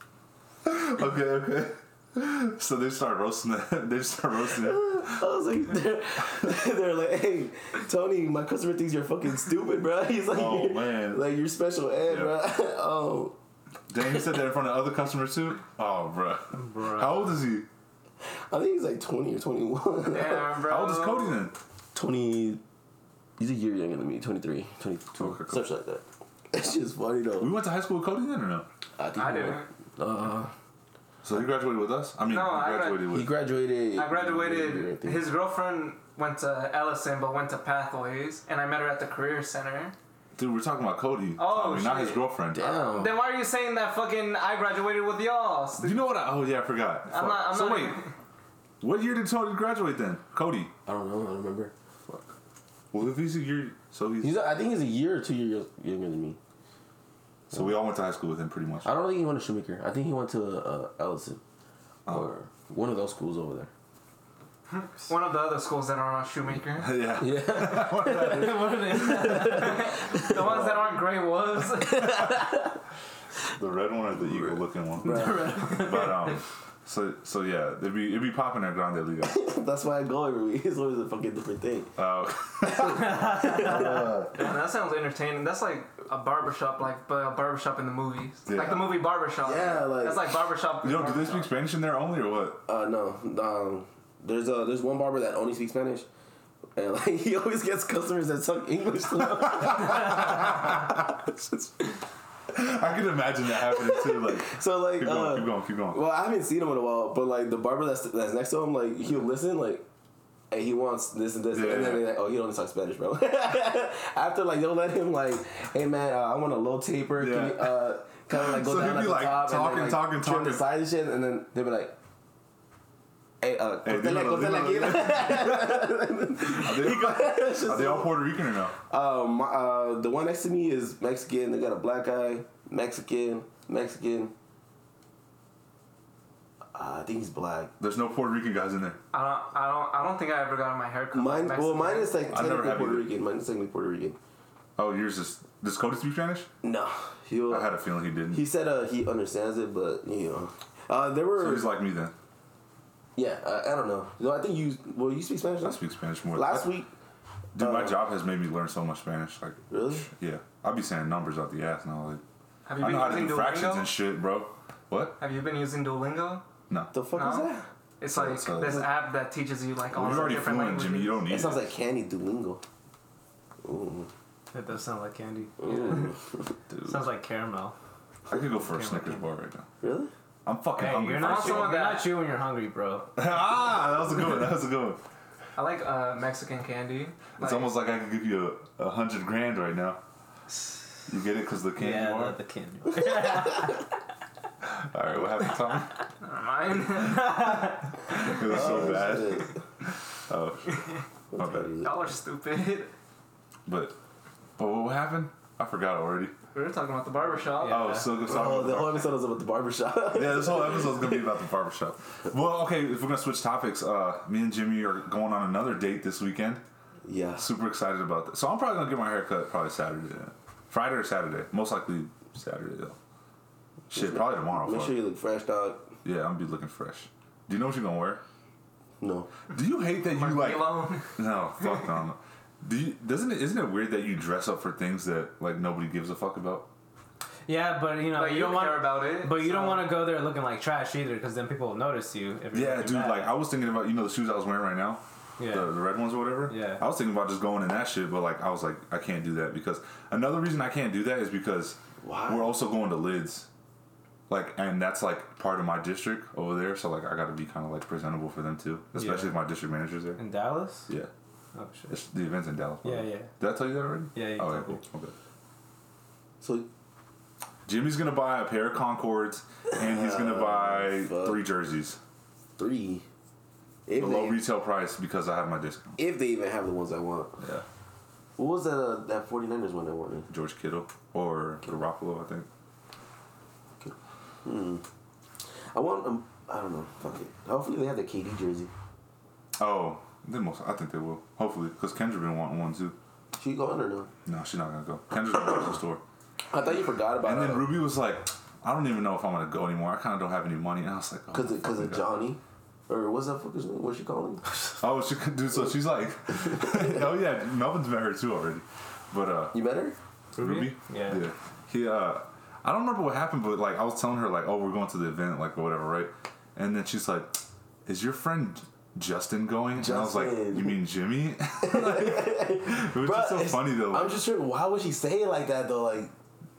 Okay, okay. So they start roasting it. They start roasting it. I was like, they're, they're like, hey, Tony, my customer thinks you're fucking stupid, bro. He's like, Oh, you're, man. like you're special ed, Yeah. bro. oh, Damn, he said that in front of other customers too? Oh, bruh. Bruh. How old is he? I think he's like 20 or 21. Damn, bro. How old is Cody then? 20. He's a year younger than me. 23, 22, Okay, cool. something like that. That's just funny We though. went to high school with Cody then or no? think I he didn't. went- Uh, So he graduated with us? I mean, No, I he grad- graduated with. he graduated. I I graduated. think. His girlfriend went to Ellison, but went to Pathways, and I met her at the Career Center. Dude, we're talking about Cody. Oh, I mean, not shit. his girlfriend. Damn. Then why are you saying that fucking I graduated with y'all? stu- You know what? I, oh yeah, I forgot. Fuck. I'm not. I'm so not wait, what year did Tony graduate then? Cody. I don't know. I don't remember. Well, if he's a year, so he's, He's, I think he's a year or two years younger than me. so we all went to high school with him pretty much. I don't think he went to Shoemaker. I think he went to uh, Ellison Oh. or one of those schools over there. One of the other schools that aren't on Shoemaker. yeah. Yeah. What are they? the ones that aren't Grey Wolves. the red one or the eagle looking one. but um, so so yeah, it'd be it'd be popping at Grande Liga. That's why I go every week. It's always a fucking different thing. Uh, Man, that sounds entertaining. That's like a barbershop, like but a barbershop in the movies, Yeah. like the movie Barbershop. Yeah, like- that's like barbershop. yo, do they speak Spanish in there only or what? Uh, no. Um, there's uh, there's one barber that only speaks Spanish, and like he always gets customers that talk English. to him. I can imagine that happening too. Like, so like, keep uh, going, keep going, keep going. well, I haven't seen him in a while, but like the barber that's that's next to him, like he'll listen, like. And he wants this and this, Yeah, and then yeah. they're like, "Oh, he don't talk Spanish, bro." After like they'll let him like, "Hey man, uh, I want a low taper." Yeah. Can you, uh, kind of like go So down he'd at be, the like, top talking, and then, like, talking, trim talking. the side and shit, and then they'll be like, "Hey, uh, Hey, cortale, dímelo, cortale dímelo, aquí." Are they, are they all Puerto Rican or no? Uh, my, uh, the one next to me is Mexican. They got a black guy, Mexican, Mexican. Uh, I think he's black. There's no Puerto Rican guys in there. I don't. I don't. I don't think I ever got my hair cut. Mine, like well, Mexican. mine is like I've never technically had Puerto either. Rican. Mine is technically Puerto Rican. Oh, yours is does Cody speak Spanish? No, he I was, had a feeling he didn't. he said uh, he understands it, but you know, uh, there so were he's like me then. yeah. Uh, I don't know. No, I think you. Well, you speak Spanish. I Now? speak Spanish more. Last week, dude, my uh, job has made me learn so much Spanish. Like, really? yeah, I'd be saying numbers out the ass now. Like, Have you I been know how to using do fractions and Duolingo? shit, bro. What? Have you been using Duolingo? No. The fuck is No. that? It's like so- this app that teaches you like all You're the already different fluent, languages. Jimmy. You don't need That it. sounds like candy Duolingo. Ooh. that does sound like candy. Ooh. Dude, Sounds like caramel. I could go for a Okay, Snickers okay. bar right now. really? I'm fucking Hey, hungry. you're for not shit. chewing, someone you're that- not chewing. You're hungry, bro. ah, that was a good one. That was a good one. I like uh, Mexican candy. It's almost like I could give you a, a hundred grand right now. You get it because the candy yeah, bar. the, the candy. All right, what happened, Tommy? Never mind. It was so bad. Shit. Oh, shit. my bad. Y'all are stupid. But, but what happened? I forgot already. We were talking about the barbershop. Yeah. Oh, so good. Oh, the whole episode was about the barbershop. Yeah, this whole episode's gonna be about the barbershop. Well, okay, if we're gonna switch topics, uh, me and Jimmy are going on another date this weekend. yeah. Super excited about that. So I'm probably gonna get my hair cut probably Saturday, then. Friday or Saturday, most likely Saturday though. Shit, probably tomorrow. Make fuck. sure you look fresh, dog. Yeah, I'm gonna be looking fresh. Do you know what you're gonna wear? No. Do you hate that you like? Alone. No, fuck no. Do you, doesn't it isn't it weird that you dress up for things that like nobody gives a fuck about? yeah, but you know But you don't want care about it. But you don't so- want to go there looking like trash either, because then people will notice you. If you're Yeah, looking dude. bad. Like I was thinking about you know the shoes I was wearing right now. yeah, the, the red ones or whatever. Yeah. I was thinking about just going in that shit, but like I was like, I can't do that because another reason I can't do that is because Why? we're also going to lids. Like and that's like part of my district over there, so like I gotta be kinda like presentable for them too. Especially Yeah. if my district manager's there. in Dallas. Yeah. Oh shit. It's the event's in Dallas. by the Yeah, way. yeah. Did I tell you that already? Yeah, you Oh, told okay, me. cool. Okay. So Jimmy's gonna buy a pair of Concords and he's Oh, gonna buy fuck. three jerseys three. If below they, retail price because I have my discount. if they even have the ones I want. Yeah, What was that uh, that 49ers one I wanted? George Kittle or Garoppolo, I think. I want um, I don't know. Fuck it. Hopefully they have the KD jersey. Oh, they most. I think they will. Hopefully, because Kendra been wanting one too. Should you go on or no? No, she's not gonna go. Kendra's gonna go to the store. I thought you forgot about uh, And it. then Ruby was like, "I don't even know if I'm gonna go anymore. I kind of don't have any money." And I was like, oh, Cause of, cause of fucking Johnny, or what's that fucker's name? What's she calling? Oh, she could do so. She's like, oh yeah, Melvin's met her too already. But uh, You met her? Ruby, Yeah. yeah, he uh, I don't remember what happened, but like I was telling her like, oh, we're going to the event, like or whatever, right? And then she's like, is your friend Justin going? And I was like, Justin. you mean Jimmy? Like, it was just so it's- funny though. I'm just sure. Why would she say it like that though? Like